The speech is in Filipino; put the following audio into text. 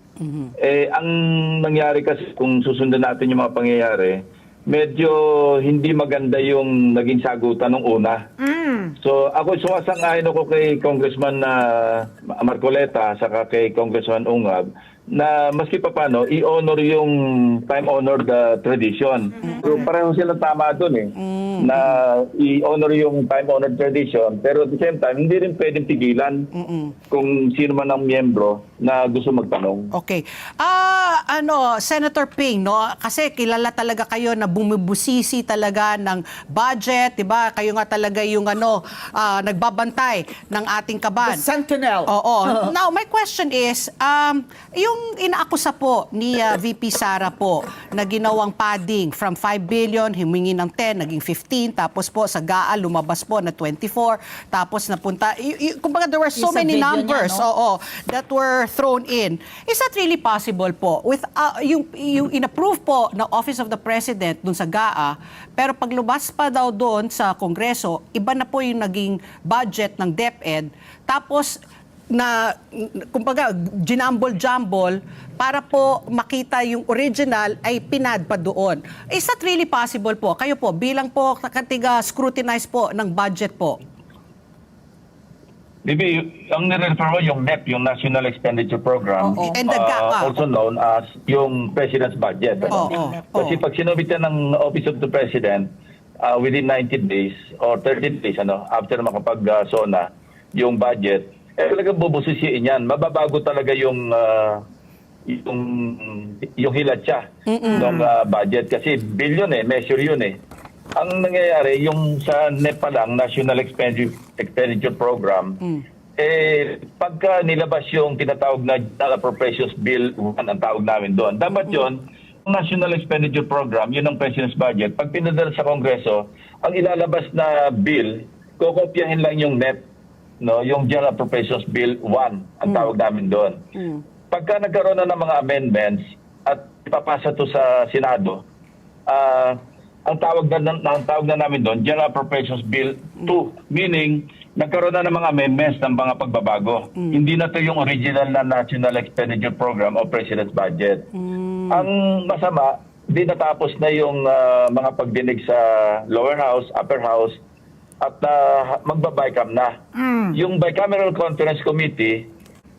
Eh, ang nangyari kasi kung susundan natin yung mga pangyayari, medyo hindi maganda yung naging sagutan nung una. So ako sumasang-ayon ako kay Congressman na Marcoleta saka kay Congressman Ungab na maski pa paano i-honor yung time-honored uh, tradition. So pareho silang tama doon eh na i-honor yung time-honored tradition pero at the same time hindi rin pwedeng pigilan kung sino man ang miyembro na gusto magtanong. Okay. Ah, ano, Senator Ping, no? Kasi kilala talaga kayo na bumibusisi talaga ng budget, 'di ba? Kayo nga talaga yung ano, ah, nagbabantay ng ating The kaban. Sentinel. Oo. Now, my question is, um, yung inaakusa po ni uh, VP Sara po na ginawang padding from 5 billion, humingi ng 10, naging 15, tapos po sa GAA lumabas po na 24, tapos napunta, y- y- kumbaga there were so many video niya, numbers, no? oo, that were thrown in. Is that really possible po? With uh, yung, yung inapprove po ng Office of the President dun sa GAA, pero paglubas pa daw doon sa Kongreso, iba na po yung naging budget ng DepEd. Tapos, na kumbaga ginambol-jambol para po makita yung original ay pinad pa doon. Is that really possible po? Kayo po, bilang po katiga scrutinize po ng budget po. Bibi, ang nire-refer mo yung NEP, yung National Expenditure Program, Oo. And the uh, GAA. also known as yung President's Budget. ano? Oo, Kasi oo. pag sinubit yan ng Office of the President uh, within 90 days or 30 days ano, after makapag-SONA yung budget, eh talagang bubusisiin yan. Mababago talaga yung uh, yung yung hilatsa ng uh, budget. Kasi billion eh, measure yun eh. Ang nangyayari, yung sa NEP pa lang, National Expenditure, Expenditure Program, eh, pagka nilabas yung tinatawag na General Appropriations Bill 1, ang tawag namin doon, dapat yon National Expenditure Program, yun ang President's Budget, pag pinadala sa Kongreso, ang ilalabas na bill, kokopyahin lang yung NEP, no, yung General Appropriations Bill 1, ang tawag namin doon. Pagka nagkaroon na ng mga amendments at ipapasa to sa Senado, ah, ang tawag na, ang tawag na namin doon, General Appropriations Bill 2, meaning nagkaroon na ng mga amendments ng mga pagbabago. Hindi na to yung original na National Expenditure Program o President's Budget. Ang masama, di natapos na yung ah, mga pagdinig sa lower house, upper house, at uh, magbabaycam na. Yung Bicameral Conference Committee,